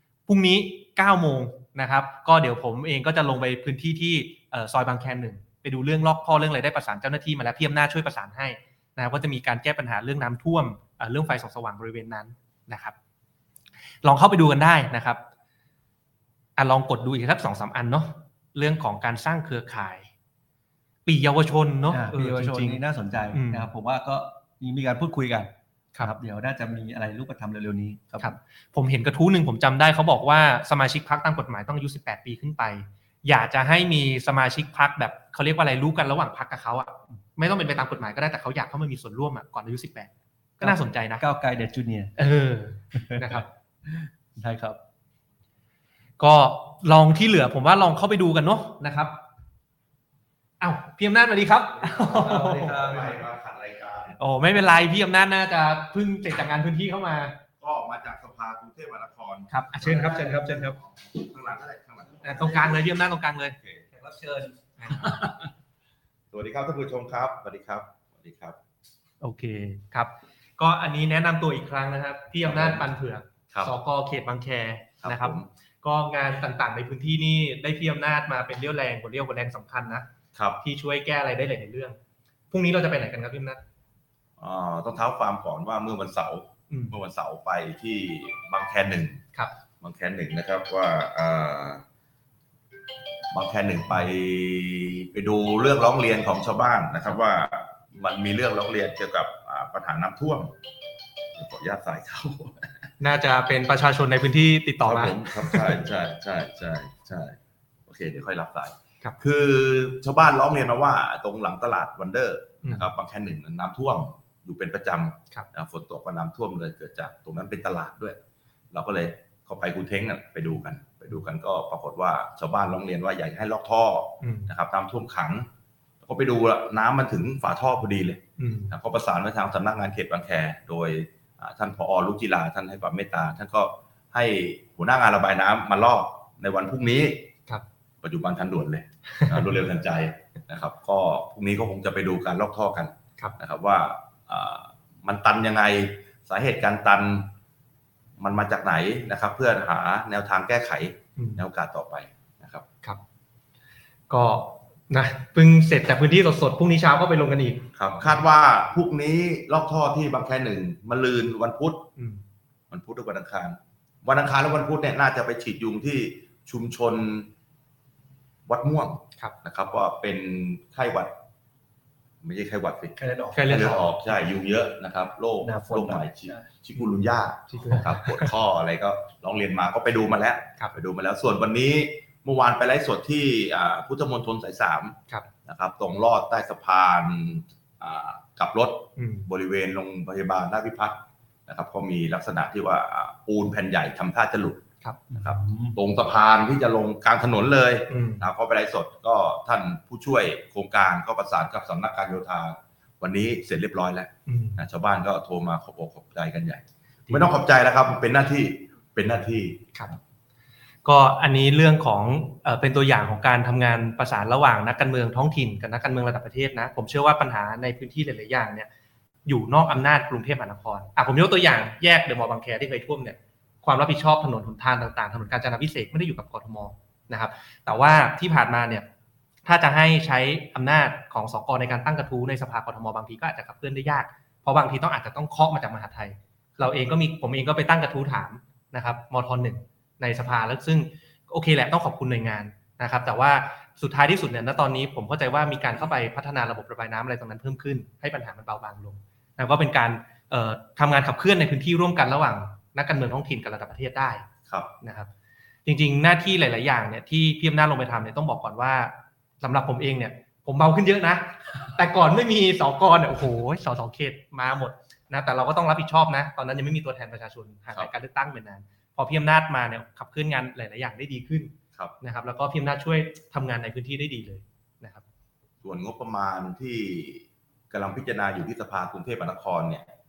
พรุ่งนี้9โมงนะครับ ก็เดี๋ยวผมเองก็จะลงไปพื้นที่ที่เอ่อซอยบางแคหนึ่งไปดูเรื่องล็อกพ่อเรื่องอะไรได้ประสานเจ้าหน้าที่มาแล้วพี่อำนาจช่วยประสานให้ นะครับก็จะมีการแก้ปัญหาเรื่องน้ำท่วมเอ่อเรื่องไฟส่องสว่างบริเวณนั้นนะครับ ลองเข้าไปดูกันได้นะครับอะลองกดดูอีกสักสองสามอันเนาะเรื่องของการสร้างเครือข่าย ปีเยาวชนเนาะ อ่า เออ เยาวชน จริง นี่น่าสนใจ อืม นะครับผมว่าก็มีการพูดคุยกัน ครับ เดี๋ยวน่าจะมีอะไรรูปธรรมเร็วๆนี้ครับ ครับผมเห็นกระทู้หนึ่งผมจำได้เขาบอกว่าสมาชิกพักตามกฎหมายต้องอายุ 18 ปีขึ้นไป อยากจะให้มีสมาชิกพักแบบเขาเรียกว่าอะไรรู้กันระหว่างพักกับเขาอะไม่ต้องเป็นไปตามกฎหมายก็ได้แต่เขาอยากเข้ามามีส่วนร่วมอะก่อนอายุ 18 ก็น่าสนใจนะ ก้าวไกลเดดจูเนียร์ เออนะครับ ใช่ครับ ก็ลองที่เหลือผมว่าลองเข้าไปดูกันเนาะนะครับอ้าวพี่อำนาจสวัสดีครับ สวัสดีครับ มาขัดรายการ โอ้ไม่เป็นไรพี่อำนาจน่าจะเพิ่งเสร็จจากงานพื้นที่เข้ามา ก็มาจากสภากรุงเทพมหานคร ครับอ่ะเชิญครับเชิญครับเชิญครับ ข้างหลังอะไรข้างหลัง อ่ะตรงกลางเลยพี่อำนาจตรงกลางเลย โอเค รับเชิญ สวัสดีครับท่านผู้ชมครับสวัสดีครับสวัสดีครับ โอเคครับ ก็อันนี้แนะนำตัวอีกครั้งนะครับพี่อำนาจปันเผือก ครับ สกเขตบางแค ครับ นะครับ ผม ก็งานต่างๆในพื้นที่นี่ได้พี่อำนาจมาเป็นเรี่ยวแรงหัวเรี่ยวหัวแรงสำคัญนะครับที่ช่วยแก้อะไรได้หลายๆเรื่องพรุ่งนี้เราจะไปไหนกันครับพี่อำนาจ อ่าต้องเท้าความก่อนว่าเมื่อวันเสาร์ อืม เมื่อวันเสาร์ไปที่บางแคหนึ่ง ครับ บางแคหนึ่งนะครับว่าอ่าบางแคหนึ่งไปไปดูเรื่องร้องเรียนของชาวบ้านนะครับ ว่ามันมีเรื่องร้องเรียนเกี่ยวกับอ่าปัญหาน้ำท่วมขออนุญาตสายเข้า น่าจะเป็นประชาชนในพื้นที่ติดต่อมา ครับผมครับใช่ใช่ใช่ใช่ใช่โอเค เดี๋ยวค่อยรับสาย ครับ คือชาวบ้านร้องเรียนมาว่า ตรงหลังตลาดวันเดอร์ อืม นะครับบางแคหนึ่งน้ำท่วมอยู่เป็นประจ ครับ ำนะฝนตกก็น้ำท่วมเลยเกิดจากตรงนั้นเป็นตลาดด้วย เราก็เลยเข้าไปคุณเท้งน่ะไปดูกัน ไปดูกันก็ปรากฏว่าชาวบ้านร้องเรียนว่าอยากให้ล็อกท่อ อืม นะครับน้ำท่วมขังแล้วก็ไปดูละน้ำมันถึงฝาท่อพอดีเลย อืม นะก็ประสานมาทางสำนักงานเขตบางแค โดยอ่าท่านผอลูกจิลาท่านให้ความเมตตา ท่านก็ให้หัวหน้างานระบายน้ำมาลอกในวันพรุ่งนี้ ครับ ปัจจุบันทันด่วน เลยอ่ารวดเร็วทันใจนะครับ ก็พรุ่งนี้ก็คงจะไปดูการลอกท่อกัน ครับ นะครับว่าอ่ามันตันยังไงสาเหตุการตันมันมาจากไหนนะครับ เพื่อหาแนวทางแก้ไข อืม ในโอกาสต่อไปนะครับ ครับ ก็นะเพิ่งเสร็จจากพื้นที่สดๆพรุ่งนี้เช้าก็ไปลงกันอีก ครับคาดว่าพรุ่งนี้ลอกท่อที่บางแคหนึ่งมะลืนวันพุธ อืม วันพุธหรือวันอังคาร วันอังคารและวันพุธเนี่ยน่าจะไปฉีดยุงที่ชุมชนวัดม่วง ครับ นะครับว่าเป็นไข้หวัด ไม่ใช่ไข้หวัดสิ แค่นั้นออก แค่เลือด เลือด อ อ อก อกใช่ยุงเยอะนะครับโรค หน้าฝน โรคใหม่ชิ ใช่ ชิคุรุนย่า ชิคุรุญญา ครับปวดข้ออะไรก็ร้องเรียนมาก็ไปดูมาแล้ว ครับ ไปดูมาแล้ว ส่วนวันนี้เมื่อวานไปไลฟ์สดที่อ่าพุทธมณฑลสายสาม ครับ นะครับ ตรงลอดใต้สะพานอ่ากลับรถ อืม บริเวณโรงพยาบาลราชพิพัฒน์นะครับก็มีลักษณะที่ว่าอ่าปูนแผ่นใหญ่ทำท่าจะหลุด ครับ ตรงสะพานที่จะลงกลางถนนเลย อืม นะครับก็ไปไลฟ์สดก็ท่านผู้ช่วยโครงการก็ประสานกับสำนักการโยธา วันนี้เสร็จเรียบร้อยแล้ว อืม นะชาวบ้านก็โทรมาขอบอกขอบใจกันใหญ่ ไม่ต้องขอบใจแล้วครับ เป็นหน้าที่เป็นหน้าที่ ครับก็อันนี้เรื่องของเอ่อเป็นตัวอย่างของการทำงานประสานระหว่างนักการเมืองท้องถิ่นกับนักการเมืองระดับประเทศนะ ผมเชื่อว่าปัญหาในพื้นที่หลาย ๆ อย่างเนี่ยอยู่นอกอำนาจกรุงเทพมหานครอ่ะผมยกตัวอย่างแยกเดอะมอลล์บางแคที่เคยท่วมเนี่ยความรับผิดชอบถนนหนทางต่าง ๆ ถนนกาญจนาพิเศษกไม่ได้อยู่กับกทม นะครับ แต่ว่าที่ผ่านมาเนี่ยถ้าจะให้ใช้อำนาจของสกในการตั้งกระทู้ในสภากทมบางทีก็อาจจะขับเคลื่อนได้ยาก เพราะบางทีต้องอาจจะต้องเคาะมาจากมหาดไทย เราเองก็มีผมเองก็ไปตั้งกระทู้ถามนะครับมทหนึ่งในสภาแล้วซึ่งโอเคแหละต้องขอบคุณหน่วยงานนะครับ แต่ว่าสุดท้ายที่สุดเนี่ยณตอนนี้ผมเข้าใจว่ามีการเข้าไปพัฒนาระบบระบายน้ำอะไรตรงนั้นเพิ่มขึ้น ให้ปัญหามันเบาบางลง แล้วก็เป็นการเอ่อทำงานขับเคลื่อนในพื้นที่ร่วมกันระหว่างนักการเมืองท้องถิ่นกับระดับประเทศได้ ครับ นะครับจริงๆ หน้าที่หลาย ๆ อย่างเนี่ยที่พี่อำนาจลงไปทำเนี่ยต้องบอกก่อนว่าสำหรับผมเองเนี่ยผมเบาขึ้นเยอะนะ แต่ก่อนไม่มีสอกรเนี่ยโอ้โหสอสองเขตมาหมดนะแต่เราก็ต้องรับผิดชอบนะ ตอนนั้นยังไม่มีตัวแทนประชาชนห่างไกลการเลือกตั้งเป็นนานพอพี่อำนาจมาเนี่ยขับเคลื่อนงานหลาย ๆ อย่างได้ดีขึ้น ครับ นะครับแล้วก็พี่อำนาจช่วยทำงานในพื้นที่ได้ดีเลยนะครับ ส่วนงบประมาณที่กำลังพิจารณาอยู่ที่สภากรุงเทพมหานครเนี่ย